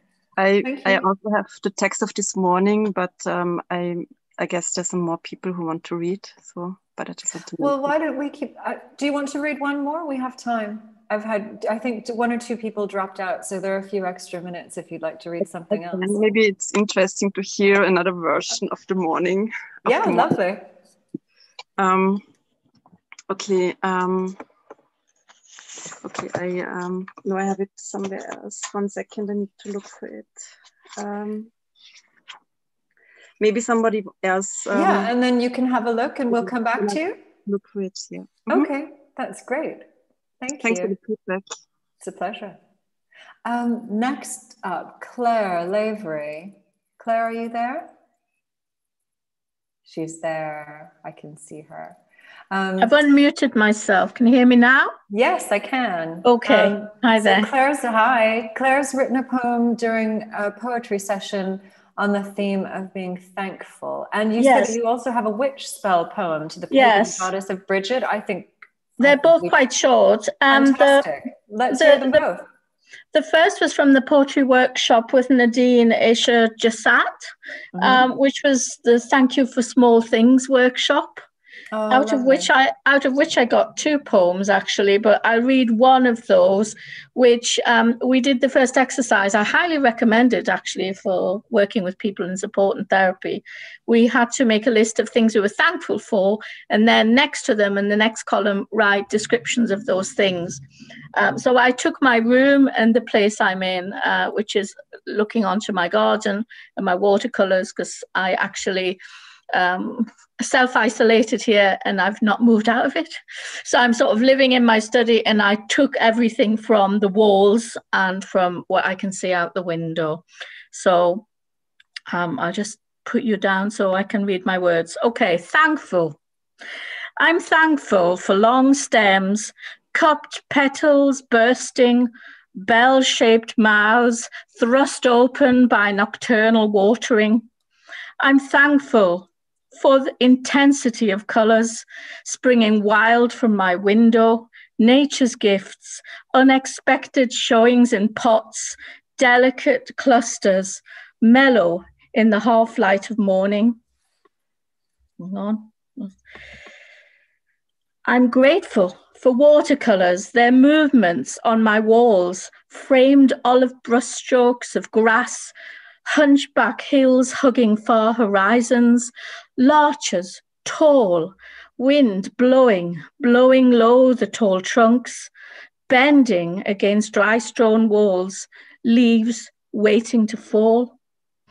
I I also have the text of this morning, but um, I I guess there's some more people who want to read. So, but I just want to. Well, why don't we keep? Uh, do you want to read one more? We have time. I've had, I think one or two people dropped out, so there are a few extra minutes if you'd like to read something else. Maybe it's interesting to hear another version of the morning. Of yeah, the lovely. Um, okay. Um, okay, I um, no, I have it somewhere else. One second, I need to look for it. Um, maybe somebody else. Um, yeah, and then you can have a look, and we'll come back to you. Look for it. Yeah. Mm-hmm. Okay, that's great. Thank Thanks you. for the feedback. It's a pleasure. Um, next up, Claire Lavery. Claire, are you there? She's there. I can see her. Um, I've unmuted myself. Can you hear me now? Yes, I can. Okay. Um, hi there. So Claire's hi. Claire's written a poem during a poetry session on the theme of being thankful. And you yes. said you also have a witch spell poem to the yes. goddess of Bridget. I think they're both quite short. Um, Fantastic. The, Let's the, hear them the, both. The first was from the poetry workshop with Nadine Aisha Jassat, mm-hmm. um, which was the Thank You for Small Things workshop. Oh, out of which I out of which I got two poems actually, but I'll read one of those, which um, we did the first exercise. I highly recommend it actually for working with people in support and therapy. We had to make a list of things we were thankful for, and then next to them in the next column write descriptions of those things. Um, so I took my room and the place I'm in, uh, which is looking onto my garden and my watercolors, because I actually um, self isolated here and I've not moved out of it. So I'm sort of living in my study and I took everything from the walls and from what I can see out the window. So um, I'll just put you down so I can read my words. Okay, thankful. I'm thankful for long stems, cupped petals bursting, bell shaped mouths thrust open by nocturnal watering. I'm thankful for the intensity of colours springing wild from my window, nature's gifts, unexpected showings in pots, delicate clusters, mellow in the half light of morning. Hang on. I'm grateful for watercolours, their movements on my walls, framed olive brushstrokes of grass hunchback hills hugging far horizons, larches tall, wind blowing, blowing low the tall trunks, bending against dry stone walls, leaves waiting to fall.